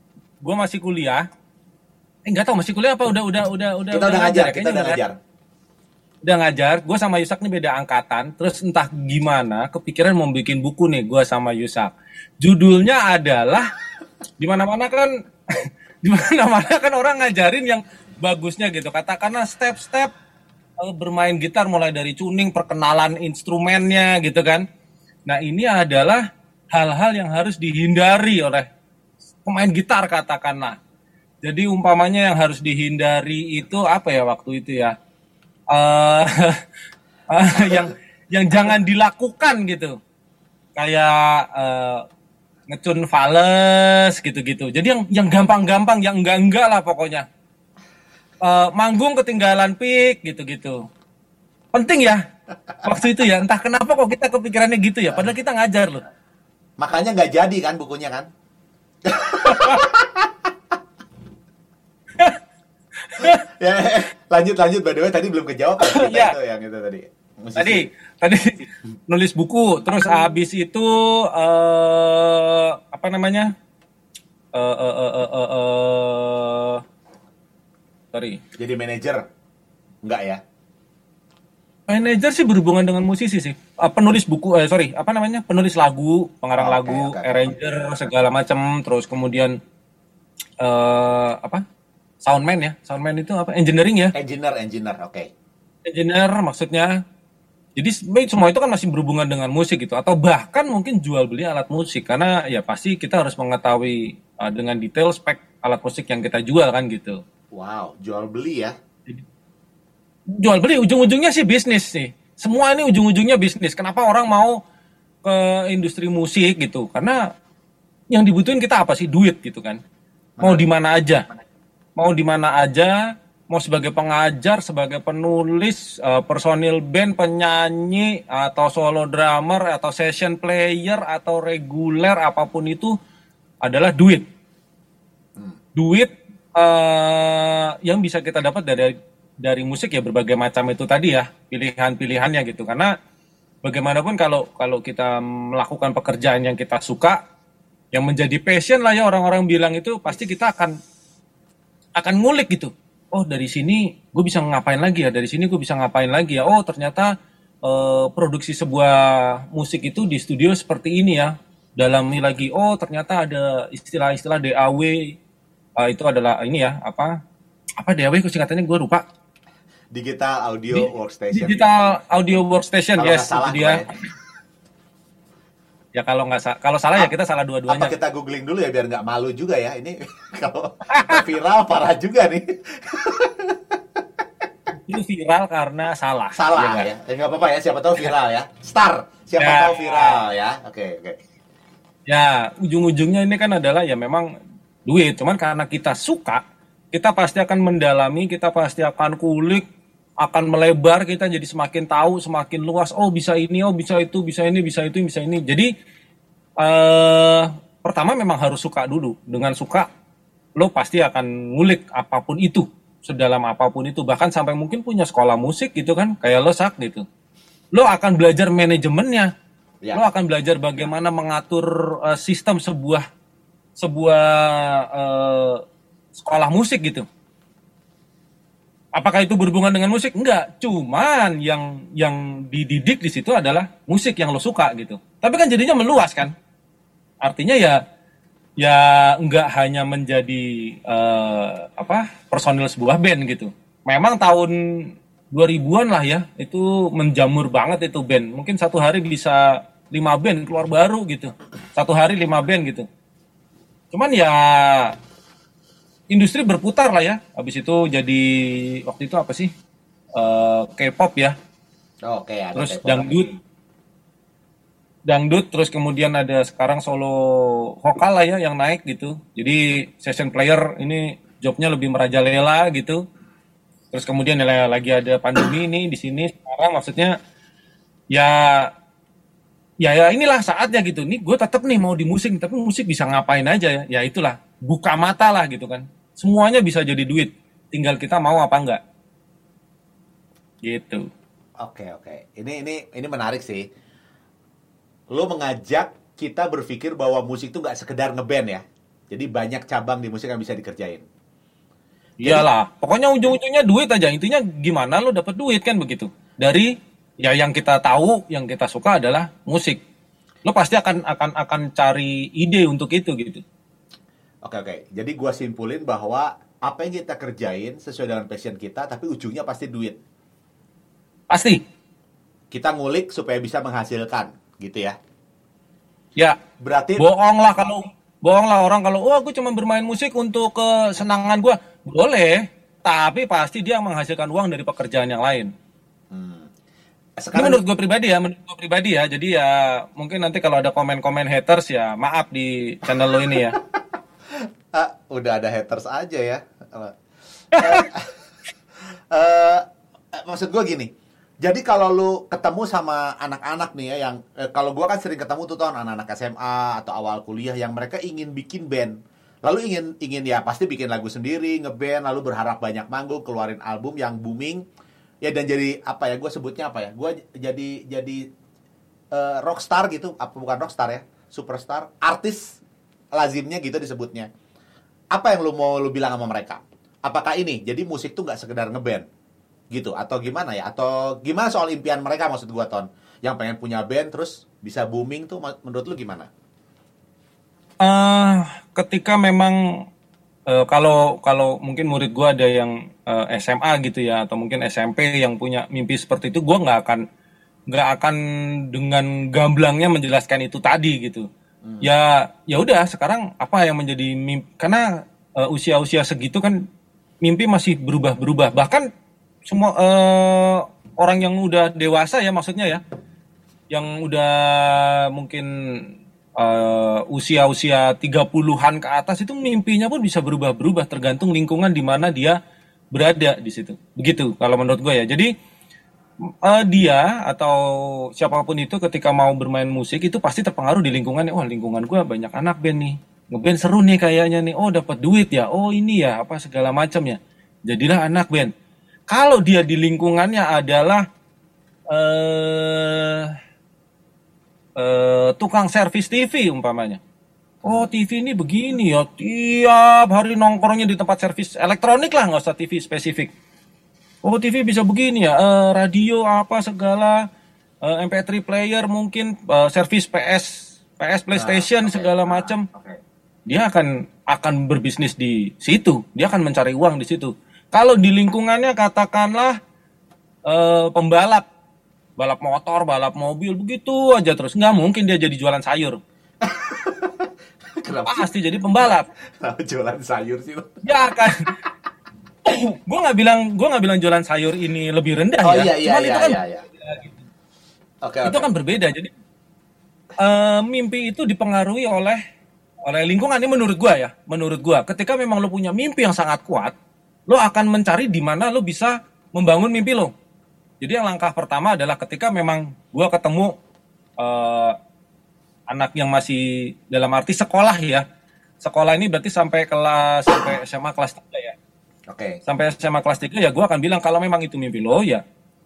gue masih kuliah. Eh nggak tahu masih kuliah apa udah udah udah udah kita udah ngajar, ya? kita udah ngajar. udah ngajar gue sama Yusak nih beda angkatan terus entah gimana kepikiran mau bikin buku nih gue sama Yusak judulnya adalah di mana kan di mana mana kan orang ngajarin yang bagusnya gitu katakanlah step-step eh, bermain gitar mulai dari tuning perkenalan instrumennya gitu kan nah ini adalah hal-hal yang harus dihindari oleh pemain gitar katakanlah. Jadi umpamanya yang harus dihindari itu apa ya waktu itu ya? Eh, yang yang jangan dilakukan gitu. Kayak eh, ngecun fales gitu-gitu. Jadi yang yang gampang-gampang yang enggak-enggak lah pokoknya. Eh, manggung ketinggalan pick gitu-gitu. Penting ya waktu itu ya entah kenapa kok kita kepikirannya gitu ya padahal kita ngajar loh Makanya nggak jadi kan bukunya kan? ya, lanjut lanjut by the way tadi belum kejawab kan kita Iya. itu yang itu tadi. Musisi. tadi tadi nulis buku terus habis itu eh apa namanya eh eh eh eh eh, eh, sorry jadi manajer enggak ya? Manajer sih berhubungan dengan musisi sih. Ah, penulis buku eh sorry apa namanya? Penulis lagu pengarang Oh, lagu oke, oke. arranger segala macam terus kemudian eh apa? Soundman ya. Soundman itu apa? Engineering ya. Engineer engineer oke. engineer maksudnya. Jadi semua itu kan masih berhubungan dengan musik gitu. Atau bahkan mungkin jual beli alat musik. Karena ya pasti kita harus mengetahui uh, dengan detail spek alat musik yang kita jual kan gitu. Wow jual beli ya? Jual beli ujung-ujungnya sih bisnis sih. Semua ini ujung-ujungnya bisnis. Kenapa orang mau ke industri musik gitu? Karena yang dibutuhin kita apa sih? Duit gitu kan. Mau di mana aja. Mau di mana aja mau sebagai pengajar sebagai penulis eh, personil band penyanyi atau solo drummer atau session player atau reguler apa pun itu adalah duit. Duit eh, yang bisa kita dapat dari dari musik ya berbagai macam itu tadi ya pilihan-pilihannya gitu. Karena bagaimanapun kalau kalau kita melakukan pekerjaan yang kita suka yang menjadi passion lah ya orang-orang bilang itu pasti kita akan akan ngulik gitu. Oh dari sini gue bisa ngapain lagi ya? Dari sini gue bisa ngapain lagi ya? Oh ternyata eh, produksi sebuah musik itu di studio seperti ini ya. Dalami lagi oh ternyata ada istilah-istilah DAW Ah, itu adalah ini ya apa? Apa DAW singkatannya gue lupa Digital audio Di- workstation. digital audio workstation Kalau yes salah itu dia. ya. ya kalau nggak kalau salah ya kita salah Apa dua-duanya kita googling dulu ya biar nggak malu juga ya. Ini kalau viral parah juga nih. Itu viral karena salah salah nggak? ya. Eh, nggak apa-apa ya siapa tahu viral ya. Star siapa Ya. tahu viral ya. Oke oke. Ya ujung-ujungnya ini kan adalah ya memang duit. Cuman karena kita suka kita pasti akan mendalami kita pasti akan kulik akan melebar kita jadi semakin tahu semakin luas. Oh bisa ini oh bisa itu bisa ini bisa itu bisa ini. Jadi eh pertama memang harus suka dulu. Dengan suka lo pasti akan ngulik apa pun itu sedalam apa pun itu. Bahkan sampai mungkin punya sekolah musik gitu kan kayak lo sak gitu. Lo akan belajar manajemennya. Ya. lo akan belajar bagaimana mengatur eh, sistem sebuah sebuah eh, sekolah musik gitu apakah itu berhubungan dengan musik? Enggak. Cuman yang yang dididik di situ adalah musik yang lo suka gitu. Tapi kan jadinya meluas kan? Artinya ya ya enggak hanya menjadi eh, apa personil sebuah band gitu. Memang tahun 2000-an lah ya itu menjamur banget itu band. Mungkin satu hari bisa lima band keluar baru gitu. Satu hari lima band gitu. Cuman ya industri berputar lah ya. Habis itu jadi waktu itu apa sih? Eh, K-pop ya. Oke ada terus dangdut. dangdut terus kemudian ada sekarang solo vokal lah ya yang naik gitu. Jadi session player ini jobnya lebih merajalela gitu. Terus kemudian ya lagi ada pandemi ini di sini sekarang maksudnya ya ya ya inilah saatnya gitu. Nih gue tetap nih mau di musik tapi musik bisa ngapain aja ya. Ya itulah buka mata lah gitu kan semuanya bisa jadi duit tinggal kita mau apa enggak gitu Oke oke. Ini ini ini menarik sih. Lo mengajak kita berpikir bahwa musik itu nggak sekedar ngeband ya. Jadi banyak cabang di musik yang bisa dikerjain. Iyalah, pokoknya ujung-ujungnya duit aja. Intinya gimana lo dapet duit kan begitu. Dari ya yang kita tahu, yang kita suka adalah musik. Lo pasti akan akan akan cari ide untuk itu gitu. Oke oke. Jadi gua simpulin bahwa apa yang kita kerjain sesuai dengan passion kita, tapi ujungnya pasti duit. Pasti. Kita ngulik supaya bisa menghasilkan, gitu ya. Ya, Berarti bohong lah kalau bohong lah orang kalau oh aku cuma bermain musik untuk kesenangan gua. Boleh, tapi pasti dia menghasilkan uang dari pekerjaan yang lain. Ini sekarang menurut gue pribadi ya, menurut gue pribadi ya. Jadi ya mungkin nanti kalau ada komen-komen haters ya maaf di channel lo ini ya. Ah, udah ada haters aja ya. Eh, eh, maksud gue gini. Jadi kalau lu ketemu sama anak-anak nih ya yang eh, kalau gua kan sering ketemu tuh tahun anak-anak SMA atau awal kuliah yang mereka ingin bikin band. Lalu ingin ingin ya pasti bikin lagu sendiri, ngeband, lalu berharap banyak manggung, keluarin album yang booming. Ya dan jadi apa ya? Gue sebutnya apa ya? Gue jadi jadi eh, rockstar gitu, apa bukan rockstar ya? Superstar, artis lazimnya gitu disebutnya. Apa yang lu mau lu bilang sama mereka? Apakah ini? Jadi musik tuh nggak sekedar ngeband gitu atau gimana ya? Atau gimana soal impian mereka maksud gua Ton? Yang pengen punya band terus bisa booming tuh menurut lu gimana? eh ketika memang eh, kalau kalau mungkin murid gua ada yang eh, SMA gitu ya atau mungkin SMP yang punya mimpi seperti itu, gua nggak akan nggak akan dengan gamblangnya menjelaskan itu tadi gitu. Ya ya udah sekarang apa yang menjadi mimpi karena eh, usia-usia segitu kan mimpi masih berubah-berubah. Bahkan semua eh, orang yang udah dewasa ya maksudnya ya yang udah mungkin eh, usia-usia 30-an ke atas itu mimpinya pun bisa berubah-berubah tergantung lingkungan di mana dia berada di situ. Begitu kalau menurut gue ya. Jadi eh, dia atau siapa pun itu ketika mau bermain musik itu pasti terpengaruh di lingkungannya. Wah, lingkungan gue banyak anak band nih. Ngeband seru nih kayaknya nih. Oh, dapat duit ya. Oh, ini ya apa segala macam ya. Jadilah anak band. Kalau dia di lingkungannya adalah eh eh, tukang servis TV umpamanya. Oh TV ini begini ya, tiap hari nongkrongnya di tempat servis elektronik lah, nggak usah TV spesifik. Oh TV bisa begini ya, eh, radio apa segala, eh, MP3 player mungkin, eh, servis PS, PS PlayStation Nah, oke. segala macam. Oke. Dia akan akan berbisnis di situ, dia akan mencari uang di situ. Kalau di lingkungannya katakanlah eh, pembalap, balap motor, balap mobil begitu aja terus, nggak mungkin dia jadi jualan sayur. Kenapa Pasti jadi pembalap. kenapa jualan sayur sih? Ya kan. gue nggak bilang gue nggak bilang jualan sayur ini lebih rendah Oh ya. iya iya Cuman iya itu kan iya. iya. Oke itu oke. kan berbeda. Jadi eh, mimpi itu dipengaruhi oleh oleh lingkungan ini menurut gua ya. Menurut gua, ketika memang lo punya mimpi yang sangat kuat, lo akan mencari di mana lo bisa membangun mimpi lo. Jadi yang langkah pertama adalah ketika memang gua ketemu eh, anak yang masih dalam arti sekolah ya. Sekolah ini berarti sampai kelas sampai SMA kelas 3 ya Oke. sampai SMA kelas 3 ya gue akan bilang kalau memang itu mimpi lo ya